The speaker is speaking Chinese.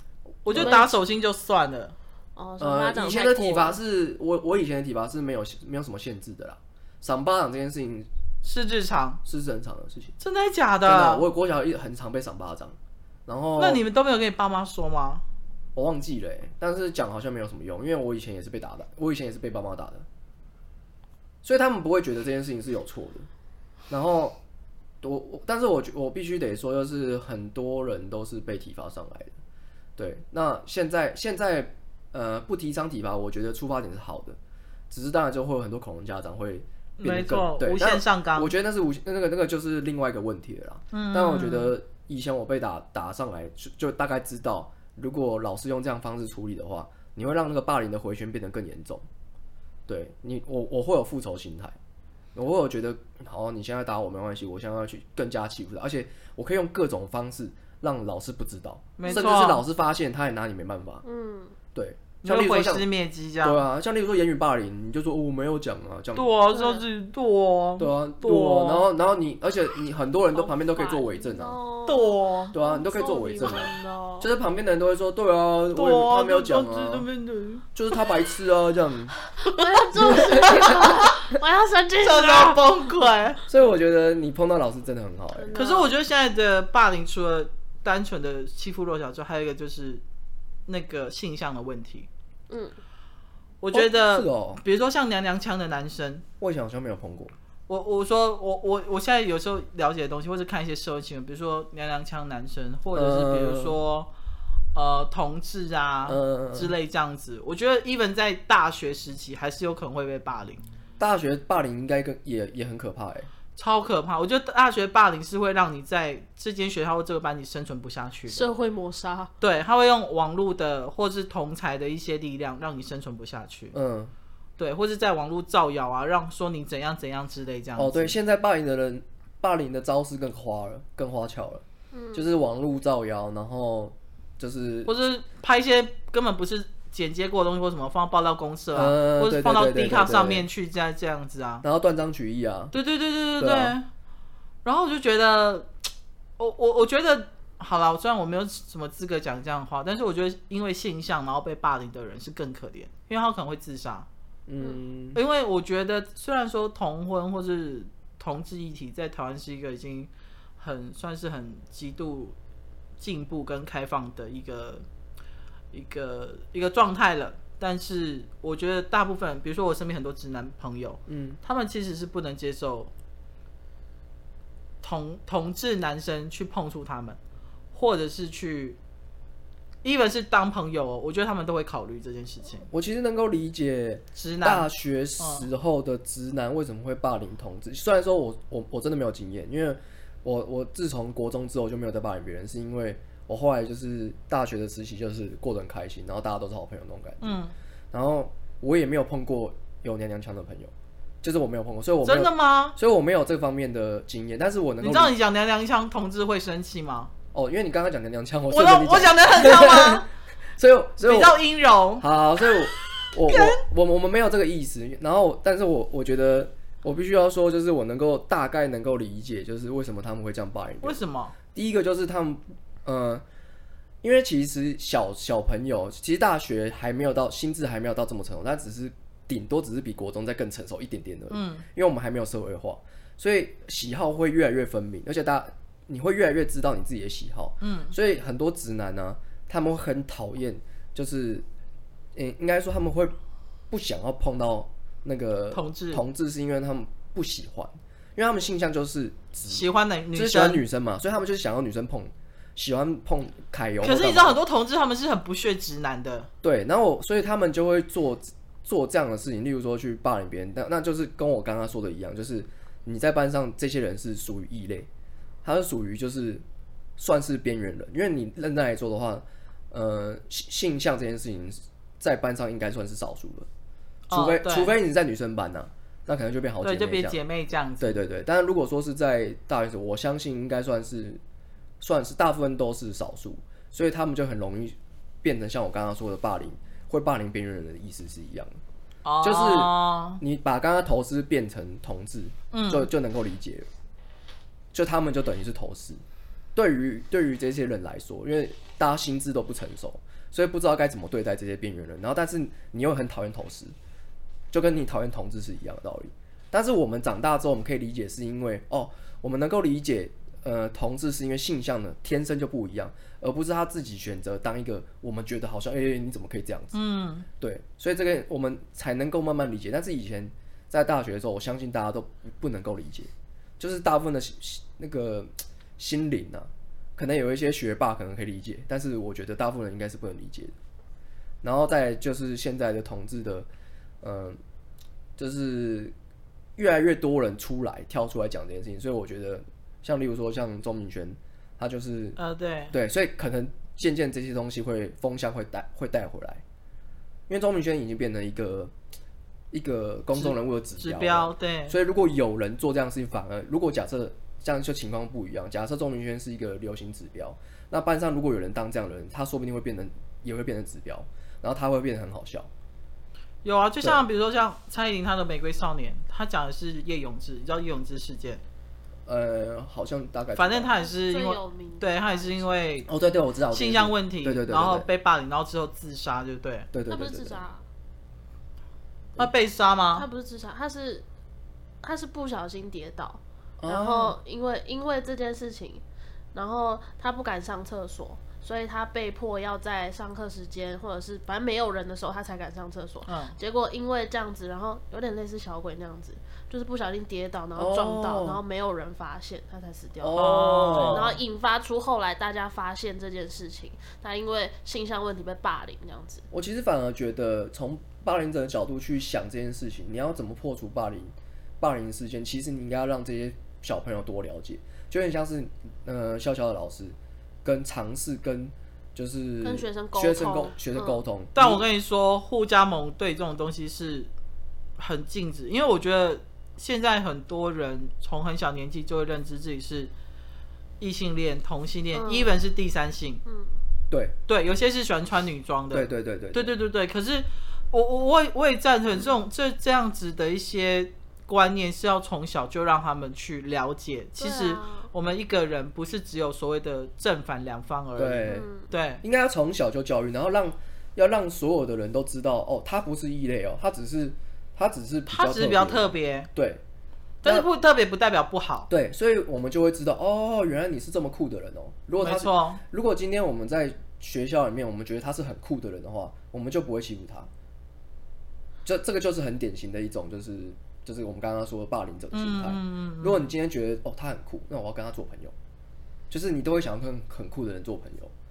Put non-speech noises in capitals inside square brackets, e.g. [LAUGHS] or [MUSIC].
我觉得打手心就算了，哦，手呃巴掌以前太的过体了罚是我我以前的体罚是没有没有什么限制的啦，赏巴掌这件事情是日常，是正常的事情。真的假真的，的？我国小一很常被赏巴掌，然后那你们都没有跟你爸妈说吗？我忘记了欸、但是讲好像没有什么用，因为我以前也是被打的，我以前也是被爸妈打的，所以他们不会觉得这件事情是有错的。然后我，我但是我觉我必须得说，就是很多人都是被体罚上来的。对，那现在现在呃不提倡体罚，我觉得出发点是好的，只是当然就会有很多恐龙家长会变得没错更对无限上纲我觉得那是无那个那个就是另外一个问题了啦。嗯但我觉得以前我被打打上来，就就大概知道，如果老师用这样方式处理的话，你会让那个霸凌的回旋变得更严重。对你，我我会有复仇心态，我会有觉得，好，你现在打我没关系，我现在要去更加欺负他，而且我可以用各种方式让老师不知道，没甚错至是老师发现他也拿你没办法。嗯，对，你像例会如说毁像尸灭迹这样。对啊，像例如说言语霸凌，你就说、哦我没有讲啊，这样对啊，就是对啊，对啊，对对啊啊，然后然后你，而且你很多人都旁边都可以做伪证啊，啊对啊，对啊，你都可以做伪证啊。啊就是旁边的人都会说，对啊，我也哦对啊，他没有讲就就啊，就就就是他白痴啊这样。我要做什 [LAUGHS] 么？我要神经质这了到崩溃。所以我觉得你碰到老师真的很好哎、真的 [LAUGHS] 可是我觉得现在的霸凌，除了单纯的欺负弱小之外，还有一个就是那个性向的问题。嗯，我觉得，哦是哦比如说像娘娘腔的男生，我以前好像没有碰过。我我说我我我现在有时候了解的东西，或者看一些社会新闻，比如说娘娘腔男生，或者是比如说、呃同志啊、嗯嗯嗯之类这样子，我觉得 even 在大学时期还是有可能会被霸凌，大学霸凌应该更也也很可怕哎、超可怕。我觉得大学霸凌是会让你在这间学校或这个班级生存不下去的，社会抹杀，对，他会用网络的或是同才的一些力量让你生存不下去，嗯，对，或是在网络造谣啊，让说你怎样怎样之类这样子。哦对，现在霸凌的人霸凌的招式更花了，更花俏了，嗯就是网络造谣，然后就是或是拍一些根本不是剪接过的东西，或什么放到爆料公社啊，嗯或对对是放到对对 D 对卡对上面去，这样这样子啊。然后断章取义啊，对对对对对对啊然后我就觉得，我我我觉得好了，虽然我没有什么资格讲这样的话，但是我觉得因为性向然后被霸凌的人是更可怜，因为他可能会自杀。嗯，因为我觉得虽然说同婚或是同志议题在台湾是一个已经很算是很极度进步跟开放的一个一个一个状态了，但是我觉得大部分，比如说我身边很多直男朋友，嗯，他们其实是不能接受同同志男生去碰触他们，或者是去，even 是当朋友、哦，我觉得他们都会考虑这件事情。我其实能够理解。直男大学时候的直男为什么会霸凌同志？虽然说我我我真的没有经验，因为我我自从国中之后就没有再霸凌别人，是因为我后来就是大学的实习就是过得很开心，然后大家都是好朋友那种感觉，嗯，然后我也没有碰过有娘娘腔的朋友，就是我没有碰过，所以我没真有，的吗？所以我没有这方面的经验，但是我能你够知道你讲娘娘腔同志会生气吗？哦，因为你刚刚讲娘娘腔，我我顺着让你我讲的很脏吗？所以 [LAUGHS] 所以我比较阴柔，好，所以我我我我我们没有这个意思。然后，但是我我觉得我必须要说，就是我能够大概能够理解，就是为什么他们会这样霸凌别人。为什么？第一个就是他们，呃，因为其实小小朋友，其实大学还没有到心智还没有到这么成熟，但只是顶多只是比国中再更成熟一点点而已。嗯，因为我们还没有社会化，所以喜好会越来越分明，而且大家你会越来越知道你自己的喜好。嗯，所以很多直男呢、啊他们会很讨厌，就是，嗯，应该说他们会不想要碰到那个同志同志是因为他们不喜欢，因为他们性向就是直喜欢男女就是喜欢生。女生嘛，所以他们就是想要女生碰，喜欢碰揩油或干嘛。可是你知道很多同志他们是很不屑直男的，对，然后我所以他们就会做做这样的事情，例如说去霸凌别人，那那就是跟我刚刚说的一样，就是你在班上这些人是属于异类，他是属于就是算是边缘人，因为你认真来说的话，呃，性性向这件事情在班上应该算是少数的，除哦非、对除非你在女生班呐、那可能就变好姐对，就妹这别样。姐妹这样子。对对对，但是如果说是在大学时，我相信应该算是算是大部分都是少数，所以他们就很容易变成像我刚刚说的霸凌，会霸凌边缘人的意思是一样的。就是哦你把刚刚投资变成同志，就就能够理解了，就他们就等于是投资。对于对于这些人来说，因为大家心智都不成熟，所以不知道该怎么对待这些边缘人。然后，但是你又很讨厌投资，就跟你讨厌同志是一样的道理。但是我们长大之后，我们可以理解是因为哦，我们能够理解，呃，同志是因为性向的天生就不一样，而不是他自己选择当一个我们觉得好像，哎、你怎么可以这样子？嗯，对，所以这个我们才能够慢慢理解。但是以前在大学的时候，我相信大家都不不能够理解，就是大部分的心心那个心灵啊，可能有一些学霸可能可以理解，但是我觉得大部分人应该是不能理解的。然后再来就是现在的统治的，嗯、就是越来越多人出来跳出来讲这件事情，所以我觉得像例如说像钟明轩，他就是呃，对，对，所以可能渐渐这些东西会风向会带会带回来，因为钟明轩已经变成一个一个公众人物的指指标了，标对，所以如果有人做这样的事情，反而如果假设这样就情况不一样，假设钟明轩是一个流行指标，那班上如果有人当这样的人，他说不定会变成也会变成指标，然后他会变得很好笑，有啊，就像比如说像蔡依林她的《玫瑰少年》，她讲的是叶永志，你知道叶永志事件，呃，好像大概反正知她也是最因为，有名，对她也是因为道哦对对我知道性向问题，对对对对然后对嗯被霸凌，然后之后自杀，对不对？对对他对不对是自对杀啊，她被杀他吗？不是自杀，他是他是不小心跌倒，哦然后因为因为这件事情，然后他不敢上厕所，所以他被迫要在上课时间或者是反正没有人的时候，他才敢上厕所。嗯，结果因为这样子，然后有点类似小鬼那样子，就是不小心跌倒，然后撞到，哦然后没有人发现，他才死掉。哦对然后引发出后来大家发现这件事情，他因为性向问题被霸凌这样子。我其实反而觉得，从霸凌者的角度去想这件事情，你要怎么破除霸凌霸凌事件？其实你应该要让这些小朋友多了解，就很像是呃，笑笑的老师跟尝试跟就是跟学生沟学生沟通嗯学生沟通。但我跟你说，互加盟对这种东西是很禁止，因为我觉得现在很多人从很小年纪就会认知自己是异性恋、同性恋、嗯 e v e n 是第三性，嗯，对对，有些是喜欢穿女装的，对对对对对对对对，可是我我我也我也赞成这种这这样子的一些观念是要从小就让他们去了解。其实我们一个人不是只有所谓的正反两方而已。对，嗯，对应该要从小就教育，然后让要让所有的人都知道，哦，他不是异类哦，他只是他只是他只是比较特别别，对。但是不特别不代表不好。对，所以我们就会知道，哦，原来你是这么酷的人哦。如果他没是错，如果今天我们在学校里面，我们觉得他是很酷的人的话，我们就不会欺负他。这这个就是很典型的一种，就是就是我们刚刚说的霸凌者的心态。嗯，如果你今天觉得哦他很酷，那我要跟他做朋友，就是你都会想要跟很酷的人做朋友。